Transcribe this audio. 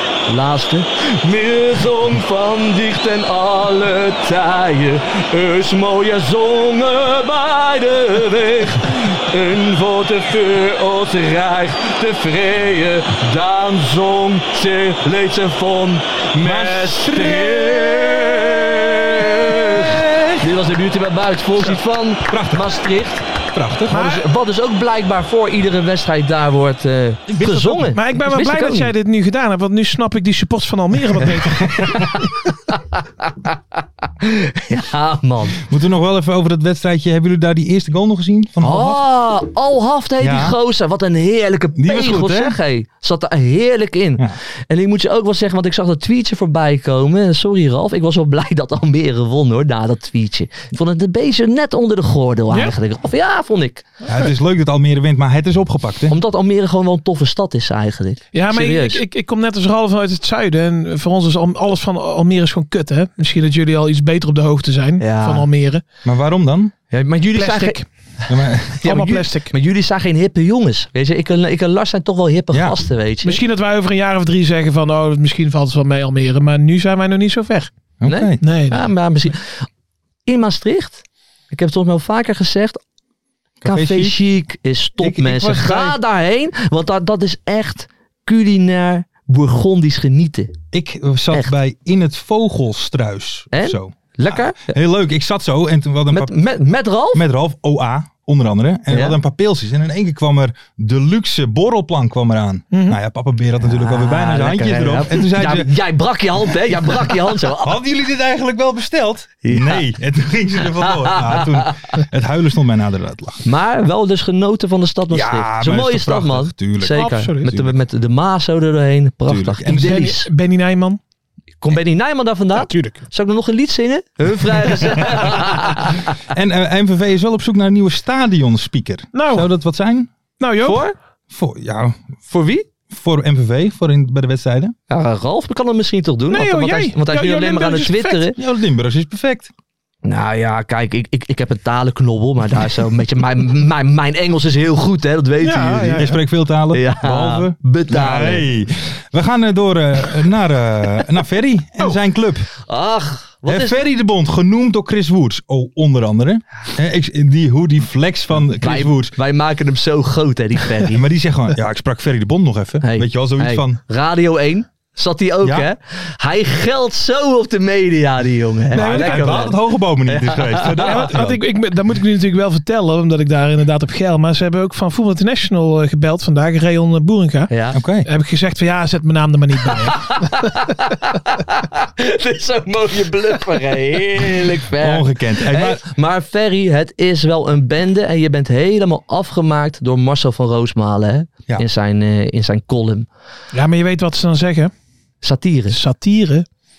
Laatste. Meer zong van dicht en alle tijden. Eus mooie zongen bij de weg. Een voor de vuur ons rijk te vrije. Daan zong ze leed ze van Maastricht. Dit was de beauty bij buiten. Volgens van Maastricht. Prachtig. Wat dus, wat dus ook blijkbaar voor iedere wedstrijd daar wordt eh, gezongen. Maar ik Dat ben wel wist blij ik ook dat jij niet. dit nu gedaan hebt, want nu snap ik die supports van Almere wat beter. Ja, Ah, man. Moeten we nog wel even over dat wedstrijdje. Hebben jullie daar die eerste goal nog gezien? Van Halhaf? Ah, Alhaft heet Ja. die gozer. Wat een heerlijke Die was pegel goed, hè? zeg hé. Zat er heerlijk in. Ja. En ik moet je ook wel zeggen, want ik zag dat tweetje voorbij komen. Sorry Ralf, ik was wel blij dat Almere won hoor, na dat tweetje. Ik vond het een beetje net onder de gordel Ja? eigenlijk. Of ja, vond ik. Ja, het is leuk dat Almere wint, maar het is opgepakt. Hè? Omdat Almere gewoon wel een toffe stad is eigenlijk. Ja, maar ik, Serieus. ik, ik kom net als Ralf uit het zuiden. En voor ons is al- alles van Almere is gewoon kut, hè? Misschien dat jullie al iets beter op de hoogte zijn Ja. van Almere. Maar waarom dan? Ja, maar jullie Plastic. Ja, maar, Ja, maar Allemaal jullie- plastic. Maar jullie zijn geen hippe jongens. Weet je, ik en, ik en Lars zijn toch wel hippe Ja. gasten, weet je. Misschien dat wij over een jaar of drie zeggen van, oh, misschien valt het wel mee Almere. Maar nu zijn wij nog niet zo ver. Oké. Nee. Nee. Ah, Ja, maar misschien. In Maastricht, ik heb het toch wel vaker gezegd. Café Café, Chic. Chic is top, Ik- ik mensen. was Ga bij- daarheen, want dat, dat is echt culinair Bourgondisch genieten. Ik zat Echt. bij In het Vogelstruis. En? Zo. Lekker? Heel leuk. Ik zat zo en toen hadden we een Met, met, met Ralf? paar- met Ralf, OA onder andere. En we Ja. hadden een paar pilsjes. En in één keer kwam er de luxe borrelplank kwam eraan. Nou ja, papa Beer had natuurlijk alweer bijna zijn Ah, Mhm. lekker, handjes hè, erop. ja. En toen zei Ja, ze, Jij brak je hand, hè? Jij brak je hand zo. Hadden jullie dit eigenlijk wel besteld? Nee. En toen ging ze er vandoor. Nou, toen, het huilen stond mij nader uit lachen. Maar wel dus genoten van de stad Maastricht. Ja, Zo'n maar mooie is toch stad, prachtig? man. Tuurlijk. Zeker. Absoluut. Met, de, met de Maas zo er doorheen. Prachtig. Tuurlijk. En Benny, Idyllisch. Benny Nijman. Komt Benny Nijman daar vandaan? Natuurlijk. Zou ik nog een lied zingen? Hun vrijgezel. En eh, MVV is wel op zoek naar een nieuwe stadionspeaker. Nou. Zou dat wat zijn? Nou Joop, Voor? Voor, ja, Voor wie? voor, voor MVV voor in, bij de wedstrijden? Ja, Ralf kan het misschien toch doen? Nee, want, joh, want hij, jij. want hij is Ja, nu jij alleen maar aan bent het dus perfect. twitteren. Ja, Limburgs is perfect. Nou ja, kijk, ik, ik, ik heb een talenknobbel, maar daar is zo een beetje... Mijn, mijn, mijn Engels is heel goed, hè, dat weten Ja, jullie. ja, Jij spreekt veel talen, Ja, behalve... betalen. Nee. We gaan eh, door eh, naar, eh, naar Ferry en zijn club. Ach, wat Hè, is... Ferry de Bond, genoemd door Chris Woods. Oh, onder andere. Hè, ik, die, hoe die flex van Chris Wij, Woods. wij maken hem zo groot, hè, die Ferry. Maar die zegt gewoon, ja, ik sprak Ferry de Bond nog even. Hey, Weet je wel, zoiets hey, van... Radio 1 zat hij ook, Ja. hè? Hij geldt zo op de media, die jongen. hè? Nou, Lekker, hij man. baalt dat hoge bomen niet is geweest. Zo, dat Ah, Ja, baalt want, hij want wel. ik, ik, dat moet ik nu natuurlijk wel vertellen, omdat ik daar inderdaad op geil. Maar ze hebben ook van Voetbal International eh, gebeld vandaag, Rayon Boeringa. Ja, Oké. Heb ik gezegd van ja, zet mijn naam er maar niet bij. hè. dit is zo'n mooie bluffer, hè. Heerlijk, Ferry. Ongekend. Hey, Hey, maar- maar Ferry, het is wel een bende en je bent helemaal afgemaakt door Marcel van Roosmalen, hè? Ja. In, zijn, eh, in zijn column. Ja, maar je weet wat ze dan zeggen. Satire. Satire.